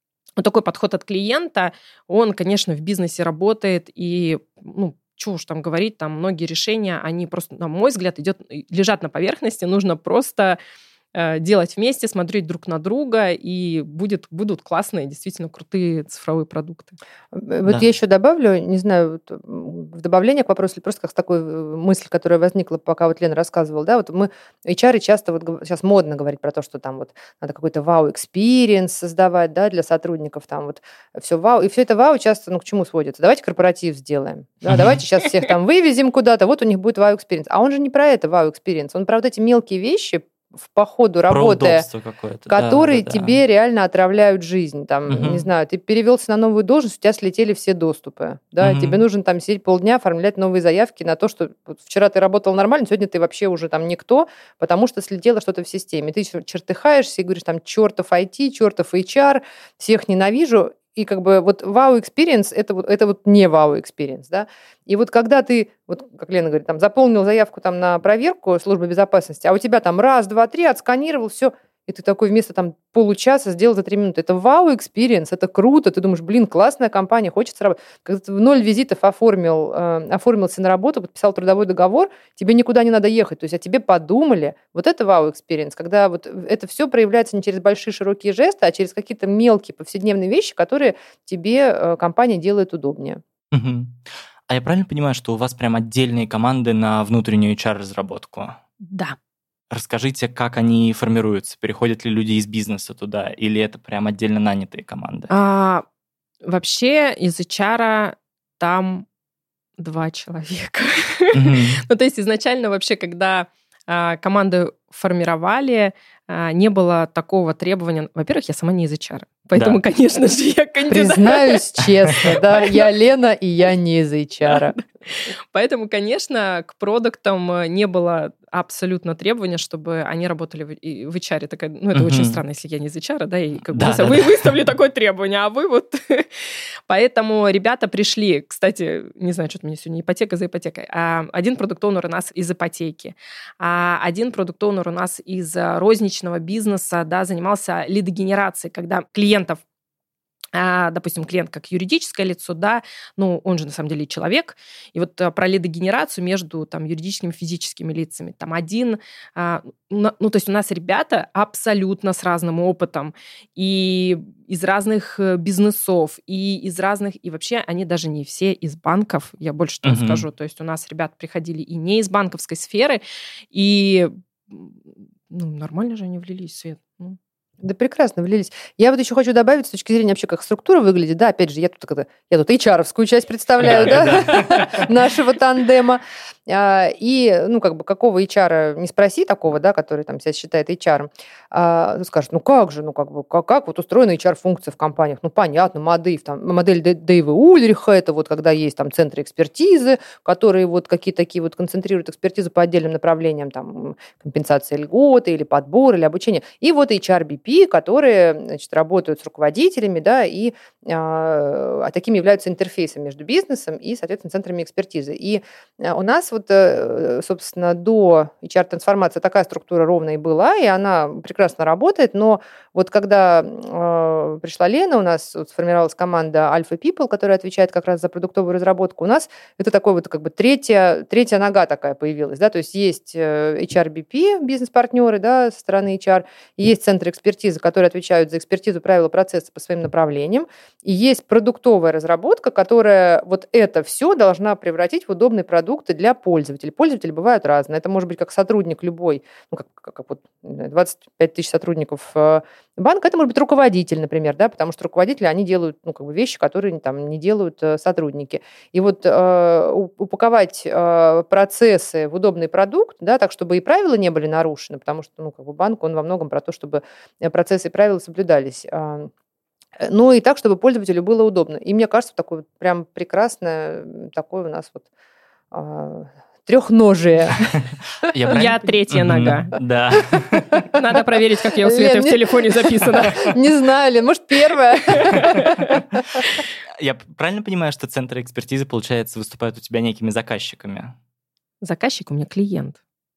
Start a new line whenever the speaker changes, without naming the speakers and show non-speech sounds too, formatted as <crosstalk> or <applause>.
вот такой подход от клиента, он, конечно, в бизнесе работает, и, ну, чего уж там говорить, там многие решения, они просто, на мой взгляд, идет, лежат на поверхности, нужно просто делать вместе, смотреть друг на друга, и будет, будут классные, действительно крутые цифровые продукты.
Вот да. я еще добавлю, не знаю, в добавление к вопросу, или просто как с такой э, мысль, которая возникла, пока вот Лена рассказывала, да, вот мы, HR часто вот сейчас модно говорить про то, что там вот надо какой-то вау-экспириенс создавать, да, для сотрудников, там вот все вау, и все это вау часто, ну, к чему сводится? Давайте корпоратив сделаем, да, давайте сейчас всех там вывезем куда-то, вот у них будет вау-экспириенс. А он же не про это вау-экспириенс, он про вот эти мелкие вещи, в походу работая, которые да, да, тебе да. реально отравляют жизнь. Там, угу. не знаю, ты перевелся на новую должность, у тебя слетели все доступы. Да? Угу. Тебе нужно там сидеть полдня, оформлять новые заявки на то, что вчера ты работал нормально, сегодня ты вообще уже там никто, потому что слетело что-то в системе. Ты чертыхаешься и говоришь там, чертов IT, чертов HR, всех ненавижу, и как бы вот вау experience это вот, это вот не вау experience, да. И вот когда ты, вот как Лена говорит, там заполнил заявку там на проверку службы безопасности, а у тебя там раз, два, три, отсканировал, все, и ты такой вместо там получаса сделал за три минуты. Это вау экспириенс, это круто. Ты думаешь, блин, классная компания, хочется работать. Когда ты в ноль визитов оформил, э, оформился на работу, подписал трудовой договор, тебе никуда не надо ехать. То есть о тебе подумали. Вот это вау экспириенс, когда вот это все проявляется не через большие широкие жесты, а через какие-то мелкие повседневные вещи, которые тебе э, компания делает удобнее.
Угу. А я правильно понимаю, что у вас прям отдельные команды на внутреннюю HR-разработку?
Да.
Расскажите, как они формируются? Переходят ли люди из бизнеса туда? Или это прям отдельно нанятые команды?
А, вообще из HR там два человека. <laughs> ну, то есть изначально вообще, когда а, команды формировали, а, не было такого требования. Во-первых, я сама не из HR. Поэтому, да. конечно же, я кандидат.
Признаюсь честно, да, я Лена, и я не из HR. <laughs>
Поэтому, конечно, к продуктам э, не было абсолютно требования, чтобы они работали в, HR. Такая, ну, это очень странно, если я не из HR, да, и как бы да, вы да. выставили такое требование, а вы вот... <laughs> Поэтому ребята пришли, кстати, не знаю, что-то у меня сегодня ипотека за ипотекой. А один продукт у нас из ипотеки, а один продукт у нас из э, розничного бизнеса, да, занимался лидогенерацией, когда клиентов а, допустим, клиент как юридическое лицо, да, ну, он же на самом деле человек, и вот а, про лидогенерацию между там юридическими и физическими лицами, там один, а, ну, то есть у нас ребята абсолютно с разным опытом, и из разных э, бизнесов, и из разных, и вообще они даже не все из банков, я больше того uh-huh. скажу, то есть у нас ребята приходили и не из банковской сферы, и ну, нормально же они влились в свет. Ну.
Да прекрасно влились. Я вот еще хочу добавить с точки зрения вообще, как структура выглядит. Да, опять же, я тут, я тут HR-овскую часть представляю, да, <laughs> нашего тандема. А, и, ну, как бы, какого HR не спроси такого, да, который там себя считает HR, а, ну, скажет, ну, как же, ну, как бы, как, как вот устроена HR-функция в компаниях? Ну, понятно, модель, там, модель Дэйва Ульриха, это вот когда есть там центры экспертизы, которые вот какие-то такие вот концентрируют экспертизу по отдельным направлениям, там, компенсация льготы или подбор, или обучение. И вот HRBP, которые, значит, работают с руководителями, да, и а, такими являются интерфейсом между бизнесом и, соответственно, центрами экспертизы. И а, у нас вот, э, собственно, до HR-трансформации такая структура ровно и была, и она прекрасно работает, но вот когда э, пришла Лена, у нас вот сформировалась команда Alpha People, которая отвечает как раз за продуктовую разработку, у нас это такой вот как бы третья, третья нога такая появилась, да, то есть есть HRBP, бизнес-партнеры, да, со стороны HR, есть центры экспертизы, которые отвечают за экспертизу правила процесса по своим направлениям, и есть продуктовая разработка, которая вот это все должна превратить в удобные продукты для пользователей. Пользователи бывают разные. Это может быть как сотрудник любой, ну, как, как, как вот 25 тысяч сотрудников э, банка, это может быть руководитель, например, да, потому что руководители, они делают ну, как бы вещи, которые там не делают э, сотрудники. И вот э, упаковать э, процессы в удобный продукт, да, так, чтобы и правила не были нарушены, потому что ну, как бы банк, он во многом про то, чтобы процессы и правила соблюдались. Ну и так, чтобы пользователю было удобно. И мне кажется, такое вот прям прекрасное, такое у нас вот а, трехножие. <laughs>
Я третья нога.
Да. <laughs>
Надо проверить, как я у Светы в телефоне записана. <laughs>
Не знаю, Лен, может, первая.
Я правильно понимаю, что центры экспертизы, получается, выступают у тебя некими заказчиками?
Заказчик у меня клиент.